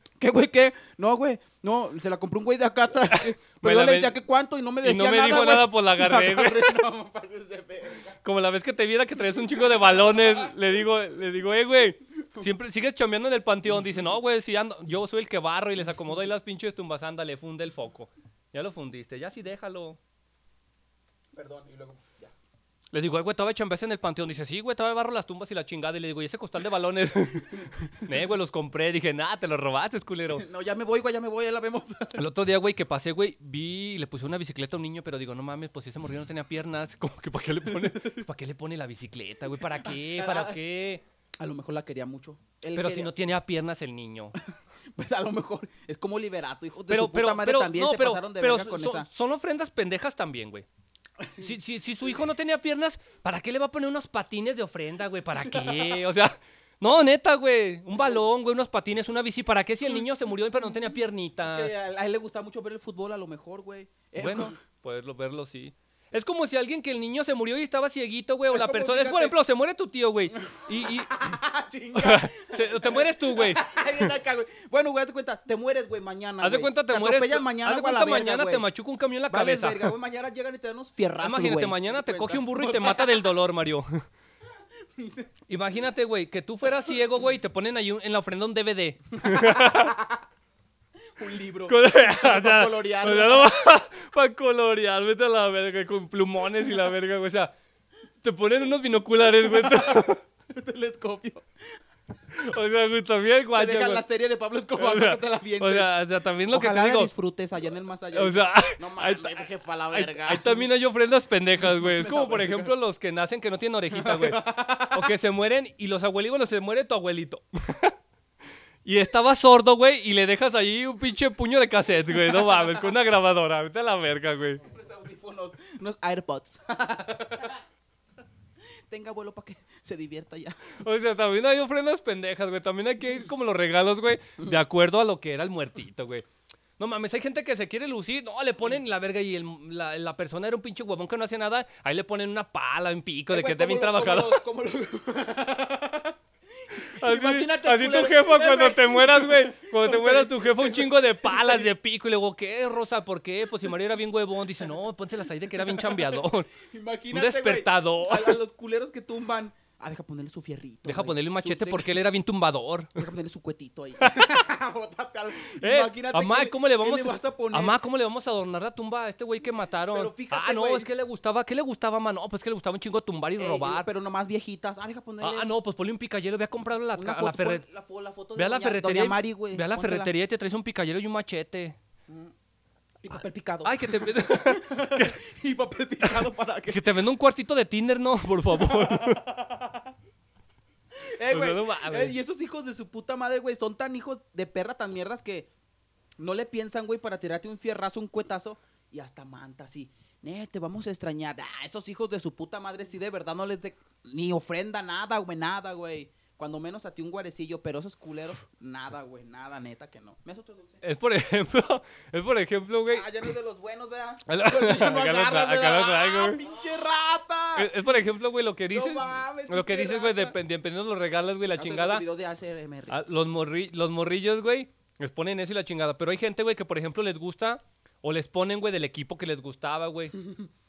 ¿Qué, güey, qué? No, güey, no, se la compró un güey de acá atrás. Me la Pero yo le ven- decía que cuánto y no me y decía no nada, me dijo güey. nada, pues la agarré, güey. No, me pases de verga. Como la vez que te viera que traes un chico de balones, le digo, le digo, eh, güey, siempre sigues chambeando en el panteón. Dice, no, güey, si ando- yo soy el que barro y les acomodo ahí las pinches tumbas, ándale, funde el foco. Ya lo fundiste, ya sí déjalo. Perdón, y luego, ya. Le digo, "Ay, güey, todavía chambeas en el panteón. Dice, sí, güey, todavía barro las tumbas y la chingada. Y le digo, ¿y ese costal de balones? Eh, güey, los compré. Dije, nah, te los robaste, culero. No, ya me voy, güey, ya me voy, ya la vemos. El otro día, güey, que pasé, güey, vi, le puse una bicicleta a un niño, pero digo, no mames, pues si ese morrillo no tenía piernas, como que ¿para qué le pone, ¿para qué le pone la bicicleta, güey? ¿Para qué? ¿Para qué? A lo mejor la quería mucho. Él Pero quería- si no tenía piernas el niño. Pues a lo mejor es como liberato, hijo de Pero, su puta pero, madre pero, también no, se pero, pasaron de pero verga con son, esa. son ofrendas pendejas también, güey. Si, si, si su hijo no tenía piernas, ¿para qué le va a poner unos patines de ofrenda, güey? ¿Para qué? O sea, no, neta, güey. Un balón, güey, unos patines, una bici. ¿Para qué si el niño se murió pero no tenía Que piernitas? a a él le gustaba mucho ver el fútbol, a lo mejor, güey. Eh, Bueno, poderlo verlo, sí. Es como si alguien que el niño se murió y estaba cieguito, güey, o Es la como, persona. Es, por fíjate. ejemplo, se muere tu tío, güey. Y, y "Ah, Chinga. se- te mueres tú, güey. Ahí está acá, güey. Bueno, güey, haz de cuenta, te mueres, güey, mañana. Haz de güey. cuenta, te, te mueres. atropellan tú- mañana, haz de güey, a cuenta, la verga, mañana te güey. machuca un camión en la Vales cabeza. verga, güey, mañana llegan y te dan unos fierrazos, Imagínate, güey. mañana te Cuenta. coge un burro y te mata del dolor, Mario. Imagínate, güey, que tú fueras ciego, güey, y te ponen ahí un- en la ofrenda un DVD. Un libro. Con- o sea, Para colorear, o sea, no va- Para colorear, vete a la verga, con plumones y la verga, güey. O sea, te ponen unos binoculares, güey. un telescopio. O sea, güey, también, Te guacho. dejan güey. la serie de Pablo Escobar, O para sea, que te la o vientes. sea, o sea, también lo Ojalá que te la digo. disfrutes allá en el más allá. O sea, no mames, ahí- jefa, la Ahí, verga. ahí también hay ofrendas pendejas, güey. Es como, por ejemplo, los que nacen que no tienen orejita, güey. O que se mueren y los abuelitos los se muere tu abuelito. Y estaba sordo, güey, y le dejas ahí un pinche puño de cassette, güey. No mames, con una grabadora. Vete a la verga, güey. Unos audífonos, unos AirPods. tenga abuelo para que se divierta ya. O sea, también hay ofrendas pendejas, güey. También hay que ir como los regalos, güey, de acuerdo a lo que era el muertito, güey. No mames, hay gente que se quiere lucir. No, le ponen la verga y el- la, la persona era un pinche huevón que no hacía nada. Ahí le ponen una pala, un pico, de que está bien trabajado. Eh, Como los, Así, Imagínate, así tu culero. jefa Eh, cuando güey. te mueras, güey. Cuando te mueras tu jefa un chingo de palas, de pico. Y luego, ¿qué, Rosa? ¿Por qué? Pues si Mario era bien huevón. Dice, no, pónselas ahí de que era bien chambeador. imagínate, Un güey, despertador. A, a los culeros que tumban. Ah, deja ponerle su fierrito. Deja güey. ponerle un Su- machete de- porque él era bien tumbador. Deja ponerle su cuetito ahí. Bótate al- Eh, imagínate amá, qué ¿cómo le qué vamos vas a poner? Amá, ¿cómo le vamos a adornar la tumba a este güey que mataron? Pero fíjate, ah, no, güey. es que le gustaba, ¿qué le gustaba, mano? No, pues que le gustaba un chingo tumbar y Ey, robar. Eh, Pero nomás viejitas. Ah, deja ponerle. Ah, no, pues ponle un picayelo, ve a comprarle la, una ca- a foto- la ferre- pon la fo- la foto de Ve a la doña- ferretería. doña y- Mari, güey. ve a la Pónsela. ferretería y te traes un picayelo y un machete. Y papel picado. Ay, que te, y papel picado para que. que te venda un cuartito de Tinder, no, por favor. Eh, O güey. sea, no mames. eh, y esos hijos de su puta madre, güey, son tan hijos de perra, tan mierdas que no le piensan, güey, para tirarte un fierrazo, un cuetazo y hasta manta, así. "Ne, te vamos a extrañar. Ah, esos hijos de su puta madre, sí, de verdad no les de- ni ofrenda nada, güey, nada, güey. Cuando menos a ti un guarecillo, pero esos culeros, nada, güey, nada, neta que no. ¿Me haces otro dulce? Es por ejemplo, es por ejemplo, güey. Ah, ya no es de los buenos, ¿verdad? Ala- Pues ya no Acá lo tra- agarras, acá ¿verdad? lo traigo, Eh, ¡Ah, güey. pinche rata! Es, es por ejemplo, güey, lo que dices. mames, lo que pinche dices, güey, rata. depen- dependiendo de los regalos, güey, la Ya se nos chingada. olvidó de eh, ASMR. Ah, los, morri- los morrillos, güey, les ponen eso y la chingada. Pero hay gente, güey, que por ejemplo les gusta o les ponen, güey, del equipo que les gustaba, güey.